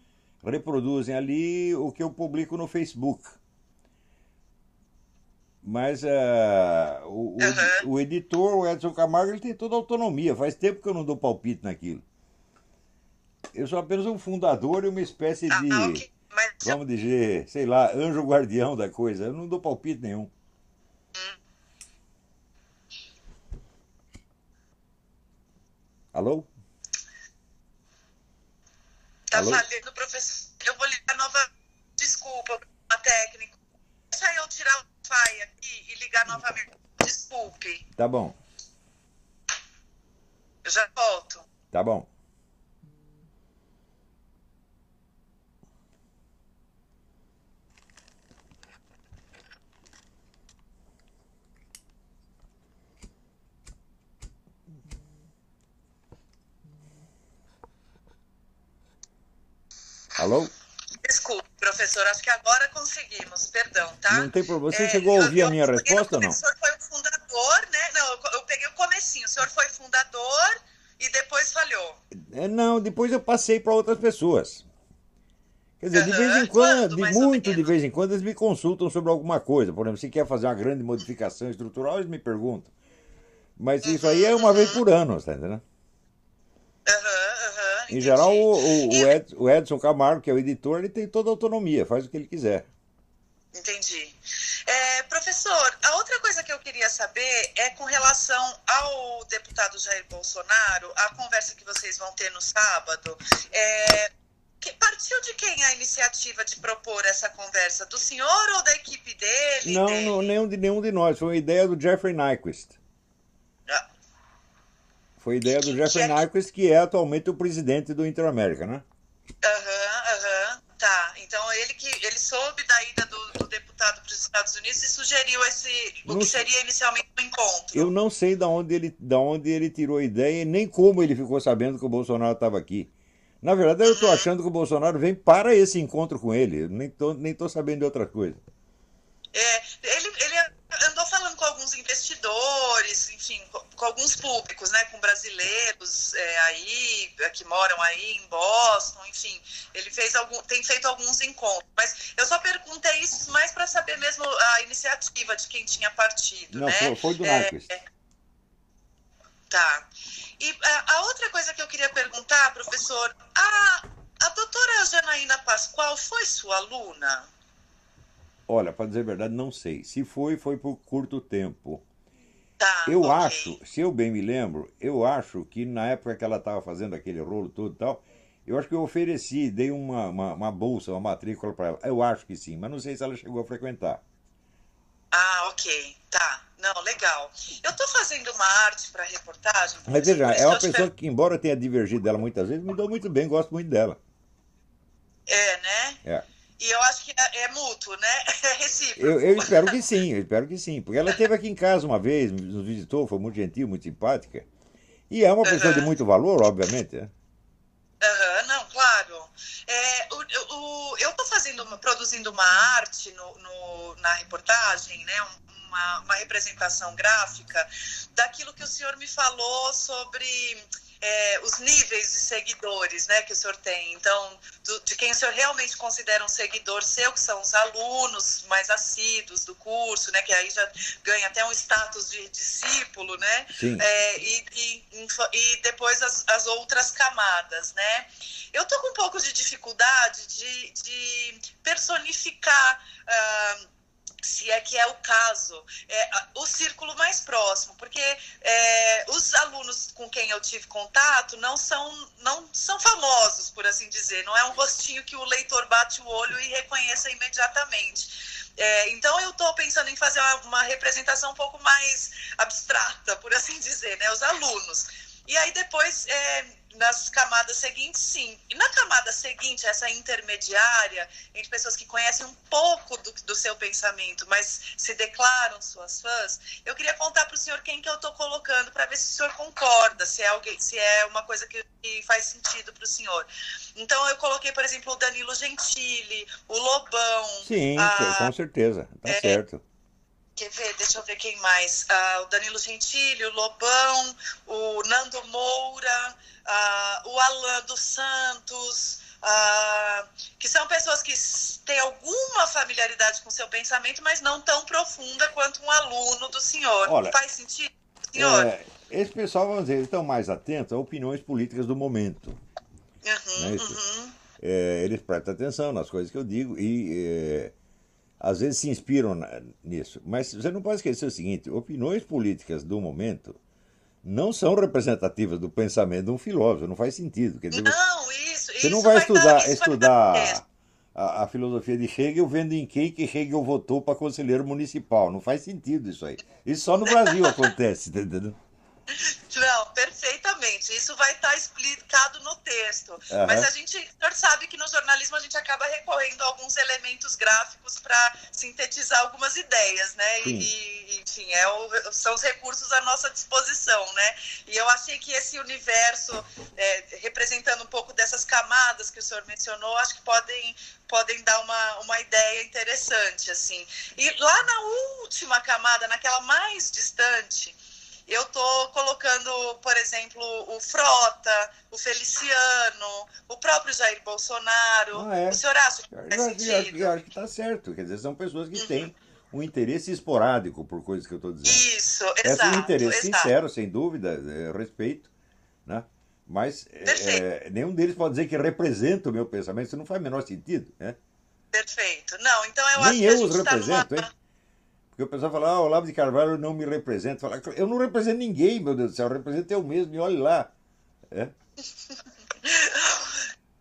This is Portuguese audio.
reproduzem ali o que eu publico no Facebook. Mas é, o, Aham. o, editor, o Edson Camargo, ele tem toda a autonomia. Faz tempo que eu não dou palpite naquilo. Eu sou apenas um fundador e uma espécie de, Ah, ok. Mas vamos dizer, sei lá, anjo guardião da coisa. Eu não dou palpite nenhum. Alô? tá Alô? falhando, professor. Eu vou ligar nova. Desculpa, a técnico. Deixa eu tirar o Wi-Fi aqui e ligar novamente. Desculpe. Tá bom, Eu já volto. tá bom. Alô? Desculpe, professor. Acho que agora conseguimos. Perdão, tá? Não tem problema. Você É, chegou a eu- ouvir a eu minha peguei no resposta ou não? O senhor foi o fundador, né? Não, eu, eu peguei o comecinho. O senhor foi fundador e depois falhou. É, não, depois eu passei para outras pessoas. Quer dizer, de Aham, vez em quando, de muito de vez em quando, eles me consultam sobre alguma coisa. Por exemplo, se quer fazer uma grande modificação estrutural, eles me perguntam. Mas isso aí é uma vez por ano, tá entendendo? Em geral, o, o, E- o Ed- o Edson Camargo, que é o editor, ele tem toda a autonomia, faz o que ele quiser. Entendi. É, professor, a outra coisa que eu queria saber é com relação ao deputado Jair Bolsonaro, a conversa que vocês vão ter no sábado. É, que- partiu de quem a iniciativa de propor essa conversa? Do senhor ou da equipe dele? Não, dele? não, nenhum de nenhum de nós. Foi uma ideia do Jeffrey Nyquist. Foi ideia do Jeffrey que é- Nyquist, que é atualmente o presidente do Interamérica, né? Aham, aham, tá. Então ele que ele soube da ida do, do deputado para os Estados Unidos e sugeriu esse o Não que seria inicialmente um encontro. Eu não sei da onde ele, da onde ele tirou a ideia e nem como ele ficou sabendo que o Bolsonaro estava aqui. Na verdade, eu estou achando que o Bolsonaro vem para esse encontro com ele. Nem estou nem tô sabendo de outra coisa. É, ele, ele andou falando com alguns investidores, enfim, com, alguns públicos, né, com brasileiros é, aí, é, que moram aí em Boston, enfim, ele fez algum, tem feito alguns encontros, mas eu só perguntei isso mais para saber mesmo a iniciativa de quem tinha partido, Não, né? foi, foi do É, Nyquist. Tá. E a, a outra coisa que eu queria perguntar, professor, a, a doutora Janaína Pascoal foi sua aluna? Olha, para dizer a verdade, não sei. Se foi, foi por curto tempo. Tá. Eu ok. acho, se eu bem me lembro, eu acho que na época que ela estava fazendo aquele rolo todo e tal, eu acho que eu ofereci, dei uma, uma, uma bolsa, uma matrícula para ela. Eu acho que sim, mas não sei se ela chegou a frequentar. Ah, ok. Tá. Não, legal. Eu tô fazendo uma arte para reportagem. Mas veja, é uma pessoa que, embora eu tenha divergido dela muitas vezes, me dou muito bem, gosto muito dela. per- É, né? É. E eu acho que é, é mútuo, né? É recíproco. Eu, eu espero que sim, eu espero que sim. Porque ela esteve aqui em casa uma vez, nos visitou, foi muito gentil, muito simpática. E é uma pessoa de muito valor, obviamente. né? Aham, não, claro. É, o, o- eu estou fazendo, produzindo uma arte no, no- na reportagem, né? um- Uma, uma representação gráfica daquilo que o senhor me falou sobre é, os níveis de seguidores, né, que o senhor tem. Então, do- de quem o senhor realmente considera um seguidor seu, que são os alunos mais assíduos do curso, né, que aí já ganha até um status de discípulo, né? Sim. É, e, e, e depois as, as outras camadas, né? Eu tô com um pouco de dificuldade de, de personificar, ah, se é que é o caso, é, o círculo mais próximo, porque é, os alunos com quem eu tive contato não são, não são famosos, por assim dizer, não é um rostinho que o leitor bate o olho e reconheça imediatamente. É, então eu estou pensando em fazer uma, uma representação um pouco mais abstrata, por assim dizer, né? Os alunos. E aí depois, é, nas camadas seguintes, sim. E na camada seguinte, essa intermediária, entre pessoas que conhecem um pouco do, do seu pensamento, mas se declaram suas fãs, eu queria contar para o senhor quem que eu estou colocando para ver se o senhor concorda, se é alguém, se é uma coisa que, que faz sentido para o senhor. Então eu coloquei, por exemplo, o Danilo Gentili, o Lobão, Sim, a- com certeza. Tá é, certo. Quer ver? Deixa eu ver quem mais. Ah, o Danilo Gentili, o Lobão, o Nando Moura, ah, o Alan dos Santos, ah, que são pessoas que têm alguma familiaridade com seu pensamento, mas não tão profunda quanto um aluno do senhor. Olha, Faz sentido, senhor? É, esse pessoal, vamos dizer, eles estão mais atentos a opiniões políticas do momento. Uhum, é uhum. É, eles prestam atenção nas coisas que eu digo e é, às vezes se inspiram nisso. Mas você não pode esquecer o seguinte: opiniões políticas do momento não são representativas do pensamento de um filósofo, não faz sentido. Quer dizer, Não, isso. você isso não vai dar- estudar, vai dar estudar teste. a, a filosofia de Hegel vendo em quem que Hegel votou para conselheiro municipal. Não faz sentido isso aí. Isso só no Brasil acontece, entendendo? Não, perfeitamente. Isso vai estar explicado no texto. Aham. Mas a gente, sabe que no jornalismo a gente acaba recorrendo a alguns elementos gráficos para sintetizar algumas ideias, né? Sim. E, enfim, é o- são os recursos à nossa disposição, né? E eu achei que esse universo, é, representando um pouco dessas camadas que o senhor mencionou, acho que podem, podem dar uma, uma ideia interessante, assim. E lá na última camada, naquela mais distante, eu tô colocando, por exemplo, o Frota, o Feliciano, o próprio Jair Bolsonaro. Ah, é. O senhor acha que Eu faz eu sentido? eu acho que está certo. Quer dizer, são pessoas Uhum. que têm um interesse esporádico por coisas que eu estou dizendo. Isso, É exato. um interesse exato. sincero, sem dúvida, é, respeito, né? Mas é, é, nenhum deles pode dizer que representa o meu pensamento, isso não faz o menor sentido, né? Perfeito. Não, então eu acho Nem que a eu gente os numa... represento, hein? Porque o pessoal fala, ah, o Olavo de Carvalho não me representa. Fala, eu não represento ninguém, meu Deus do céu, eu represento eu mesmo, e olhe lá. É?